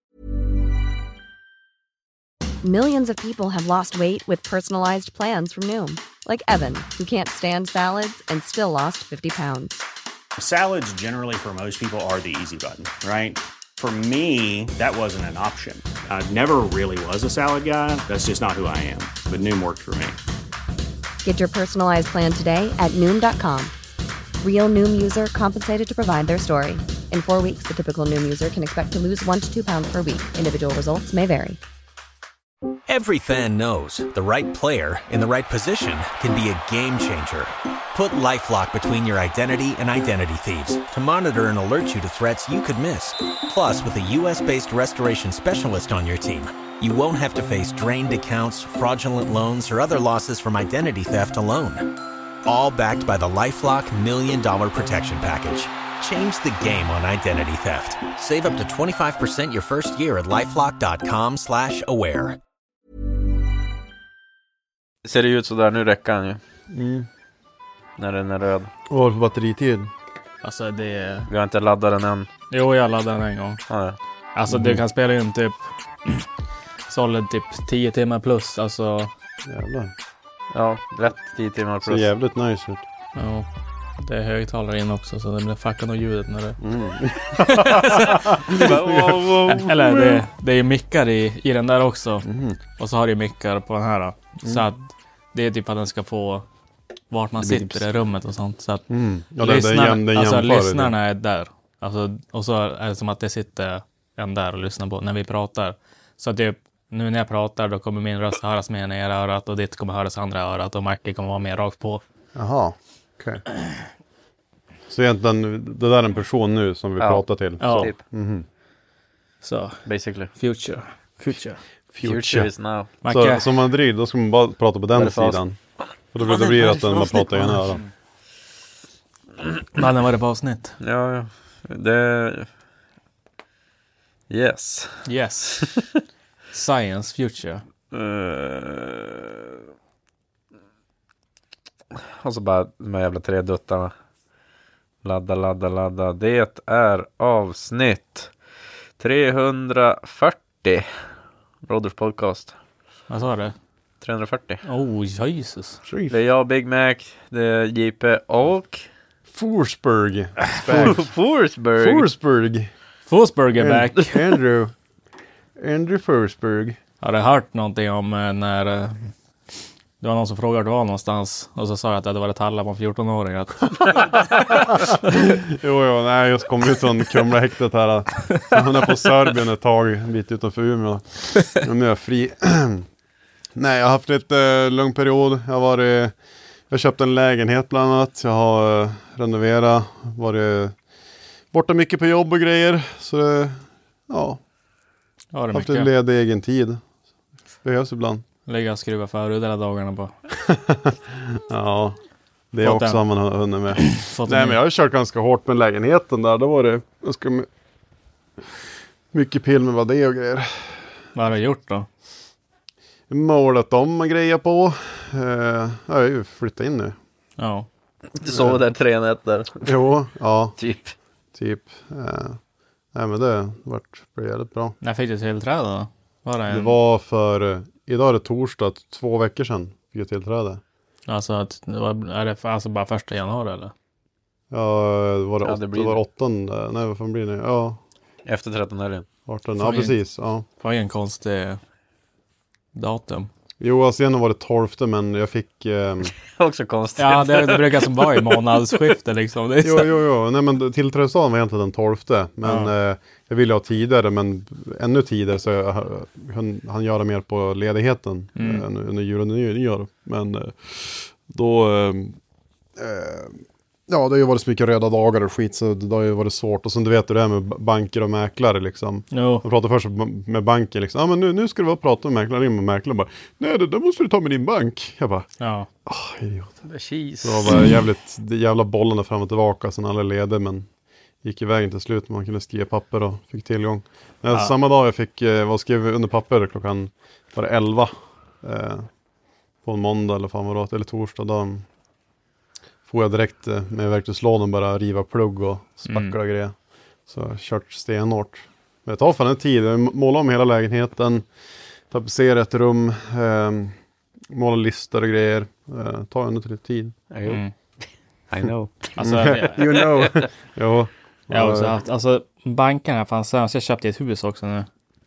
Millions of people have lost weight with personalized plans from Noom, like Evan, who can't stand salads and still lost 50 pounds. Salads, generally, for most people, are the easy button, right? For me, that wasn't an option. I never really was a salad guy. That's just not who I am. But Noom worked for me. Get your personalized plan today at Noom.com. Real Noom user compensated to provide their story. In four weeks, the typical Noom user can expect to lose one to two pounds per week. Individual results may vary. Every fan knows the right player in the right position can be a game changer. Put LifeLock between your identity and identity thieves to monitor and alert you to threats you could miss. Plus, with a US-based restoration specialist on your team, you won't have to face drained accounts, fraudulent loans, or other losses from identity theft alone. All backed by the LifeLock Million Dollar Protection Package. Change the game on identity theft. Save up to 25% your first year at LifeLock.com slash aware. Ser det ut sådär, nu räcker han ju. Mm. När den är röd. Vad har du för batteritid? Alltså det... Vi har inte laddat den än. Jo, jag laddade den en gång. Ja, ja. Alltså du kan spela in typ Solid typ 10 timmar plus. Alltså, Jävlar. ja rätt 10 timmar Ser plus. jävligt nice ut. ja. Det är högtalare in också så det blir fucka nog ljudet när det... Mm. Eller det, det är mickar i, i den där också. Mhm. Och så har du mickar på den här. Så att det är typ att den ska få vart man blir sitter typ- i rummet och sånt. Så att Mm. Ja, lyssnarna, jäm, det är alltså, lyssnarna är där. Alltså, och så är det som att det sitter en där och lyssnar på när vi pratar. Så att typ, nu när jag pratar då kommer min röst höras mer i ena örat och ditt kommer höras i andra örat och Macke kommer vara mer rakt på. Jaha, okej. Så egentligen, det där är en person nu som vi Ja. pratar till? Ja. Så. Typ, Så, basically. future. Future. Future is now. Så som Madrid, då ska man bara prata på Vad den sidan. För då blir det blir att den man pratar i ena örat. mannen var det på avsnitt? Ja, ja. Det... Yes. Yes. Science future. Uh... Och så bara de här jävla tre duttarna. Ladda, ladda, ladda. Det är avsnitt 340. Broders podcast. Vad sa du? 340. Oh, Jesus. Det är jag, Big Mac, det är JP och Forsberg. Forsberg. Forsberg. Forsberg är back. Andrew. Andrew Forsberg. Har du hört någonting om eh, när eh, det var någon som frågade vart du var någonstans och så sa jag att det hade varit Halla på 14-åring. Att, Jo, jo, nej, jag kom ut från Kumlahäktet här. Jag hamnade på Serbien ett tag, en bit utanför Umeå. Och nu är jag fri. nej, jag har haft lite eh, lugn period. Jag har varit, jag köpte en lägenhet bland annat. Jag har eh, renoverat, varit borta mycket på jobb och grejer. Så det, ja, har du haft mycket? ledig egen tid. Behövs ibland. Ligga och skruva förhud hela dagarna på. Ja, det Fått också en- har man hunnit med. Fått Nej en- men jag har kört ganska hårt med lägenheten där. Då var det ganska my- mycket pill med vad det är och grejer. Vad har du gjort då? Målat om och grejer på. Uh, jag har ju flyttat in nu. Ja. Du sov där tre nätter. Jo, ja, Typ. typ. Uh, nej men det vart blev jävligt bra. När fick du tillträde då? Var det, en, Det var för, eh, idag är det torsdag, två veckor sedan fick jag tillträde. Alltså att det är det för, alltså bara första januari eller? Ja, var det, Ja, åt, det det blir var det. åttonde, nej vad fan blir det? Ja, Efter 13 helgen. 18, ja Fan, precis. Ja. Det var ingen konstig datum. Jo, alltså egentligen var det tolfte men jag fick ehm, Också konstigt. Ja, det, det brukar som vara i månadsskifte liksom. Det är Jo, jo, jo. Nej, men tillträdesdagen var egentligen den 12. Men eh, jag ville ha tidigare, men ännu tidigare så jag han, han göra mer på ledigheten Mm. eh, än under jul och nyår. Men eh, då, eh, eh, ja det har ju varit så mycket röda dagar och skit så det har ju varit svårt. Och sen du vet det är med banker och mäklare liksom. Jo. Jag pratade först med banken liksom, ja ah, men nu, nu ska du vara och prata med mäklaren, ring med mäklaren bara, nej det där måste du ta med din bank. Jag bara, Ja. ah idiot. Det var bara jävligt, det jävla bollarna fram och tillbaka, sen alla leder men gick i vägen till slut. Man kunde skriva papper och fick tillgång. Ja. Samma dag jag fick, eh, var skrev under papper klockan var det 11. Eh, på en måndag eller fan vad det eller torsdag. Då får jag direkt eh, med verktygslådan bara riva plugg och spackla Mm. grejer. Så jag har kört stenhårt. Men det tar fan en tid. Jag målar om hela lägenheten. Tapetsera ett rum. Eh, måla listor och grejer. Eh, tar ändå lite tid. Mm. I know. Alltså, You know. jo. Jag har också haft, alltså bankerna fanns så jag köpte ett hus också nu.